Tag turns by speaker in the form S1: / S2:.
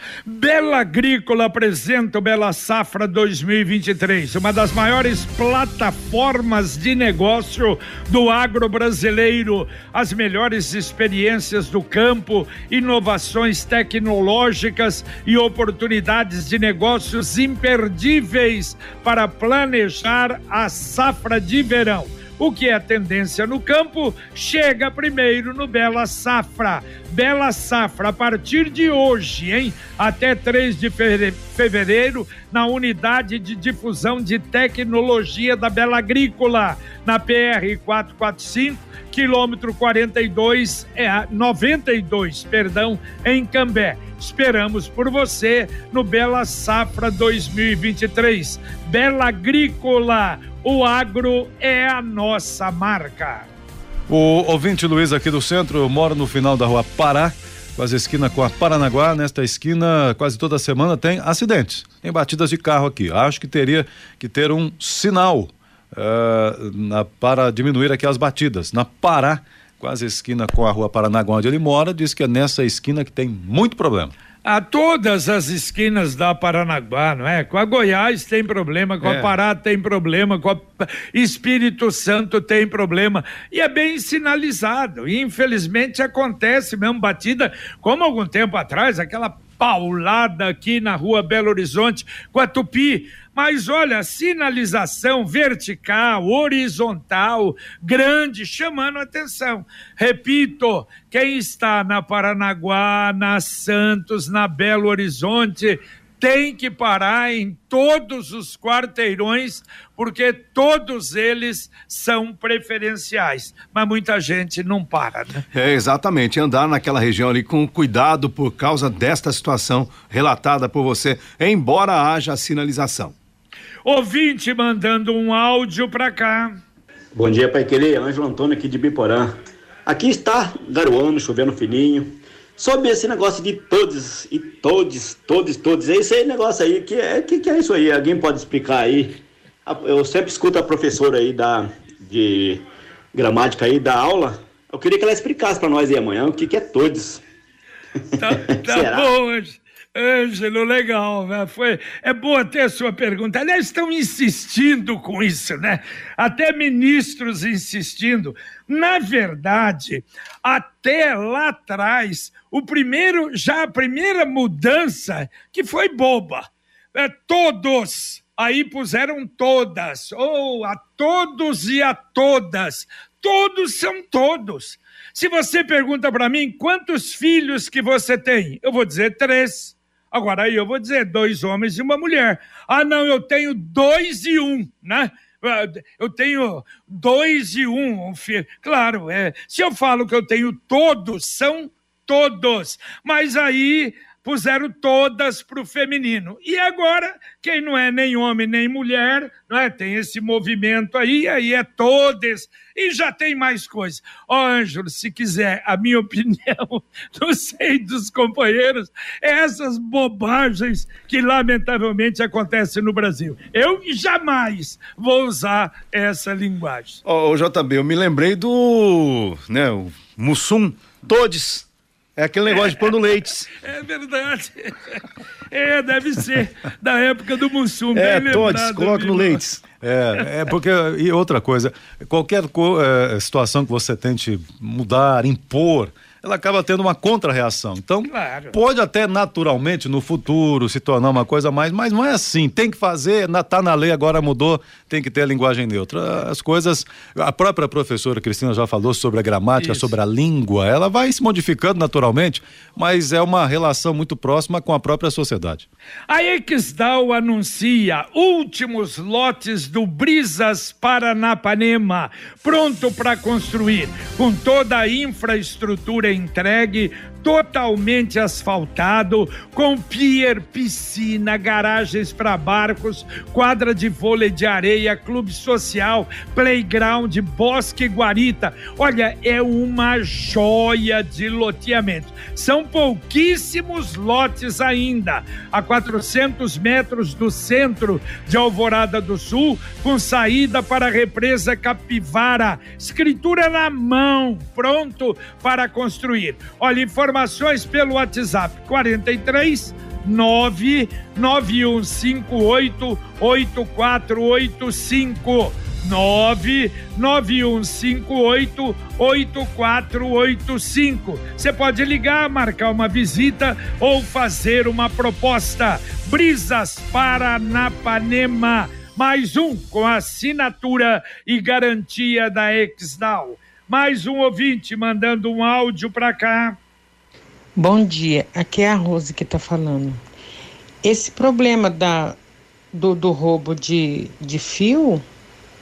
S1: Bela Agrícola apresenta o Bela Safra 2023, uma das maiores plataformas de negócio do agro brasileiro. As melhores experiências do campo, inovações tecnológicas e oportunidades de negócios imperdíveis para planejar a safra de verão. O que é tendência no campo chega primeiro no Bela Safra. Bela Safra, a partir de hoje, hein? Até 3 de fevereiro, na unidade de difusão de tecnologia da Bela Agrícola, na PR 445, quilômetro 42, é, 92, perdão, em Cambé. Esperamos por você no Bela Safra 2023. Bela Agrícola o agro é a nossa marca.
S2: O ouvinte Luiz aqui do centro mora no final da rua Pará, quase esquina com a Paranaguá. Nesta esquina, quase toda semana tem acidentes, tem batidas de carro aqui. Acho que teria que ter um sinal uh, na, para diminuir aqui as batidas. Na Pará, quase esquina com a rua Paranaguá, onde ele mora, diz que é nessa esquina que tem muito problema
S1: a todas as esquinas da Paranaguá, não é? Com a Goiás tem problema, com é. a Pará tem problema, com a Espírito Santo tem problema. E é bem sinalizado. E infelizmente acontece mesmo batida, como algum tempo atrás, aquela paulada aqui na rua Belo Horizonte com a Tupi. Mas olha, sinalização vertical, horizontal, grande, chamando atenção. Repito, quem está na Paranaguá, na Santos, na Belo Horizonte, tem que parar em todos os quarteirões, porque todos eles são preferenciais. Mas muita gente não para, né?
S3: É, exatamente. Andar naquela região ali com cuidado por causa desta situação relatada por você, embora haja sinalização.
S1: Ouvinte mandando um áudio para cá.
S4: Bom dia, Pai Querer. Ângelo Antônio aqui de Biporã. Aqui está garoando, chovendo fininho. Sobre esse negócio de todos e todos, todos, todos, é esse negócio aí, que é, que, que é isso aí? Alguém pode explicar aí? Eu sempre escuto a professora aí da, de gramática aí da aula. Eu queria que ela explicasse para nós aí amanhã o que, que é todos.
S1: Tá, tá bom, Ângelo, legal, né? Foi, é boa ter a sua pergunta. Aliás, estão insistindo com isso, né? Até ministros insistindo. Na verdade, até lá atrás, o primeiro, já a primeira mudança, que foi boba, é, todos, aí puseram todas, ou a todos e a todas, todos são todos. Se você pergunta para mim quantos filhos que você tem, eu vou dizer três. Agora aí eu vou dizer dois homens e uma mulher. Ah, não, eu tenho dois e um, né? Ah, eu tenho dois e um. Claro, é. Se eu falo que eu tenho todos, são todos. Mas aí puseram todas para o feminino. E agora, quem não é nem homem nem mulher, não é? Tem esse movimento aí, aí é todas. E já tem mais coisa. Ó, oh, Ângelo, se quiser, a minha opinião, não sei dos companheiros, é essas bobagens que lamentavelmente acontecem no Brasil. Eu jamais vou usar essa linguagem.
S3: Ó, oh, JB, eu me lembrei do, né, o Mussum, todes é aquele negócio de pôr no leite.
S1: É verdade. É, deve ser da época do Mussum.
S3: É, todos, coloque no leite.
S2: É, é porque, e outra coisa, qualquer é, situação que você tente mudar, impor, ela acaba tendo uma contra-reação. Então, claro. pode até naturalmente no futuro se tornar uma coisa mais, mas não é assim. Tem que fazer, tá na lei, agora mudou, tem que ter a linguagem neutra. As coisas, a própria professora Cristina já falou sobre a gramática, Isso. sobre a língua, ela vai se modificando naturalmente, mas é uma relação muito próxima com a própria sociedade.
S1: A Exdal anuncia últimos lotes do Brisas Paranapanema, pronto para construir, com toda a infraestrutura entregue totalmente asfaltado, com pier, piscina, garagens para barcos, quadra de vôlei de areia, clube social, playground, bosque guarita. Olha, é uma joia de loteamento. São pouquíssimos lotes ainda, a 400 metros do centro de Alvorada do Sul, com saída para a represa Capivara. Escritura na mão, pronto para construir. Olha, informação informações pelo WhatsApp 43 99158 8485 99158 8485. Você pode ligar, marcar uma visita ou fazer uma proposta. Brisas Paranapanema. Mais um com assinatura e garantia da Exdal. Mais um ouvinte mandando um áudio para cá.
S5: Bom dia, aqui é a Rose que está falando. Esse problema da, do, do roubo de, de fio,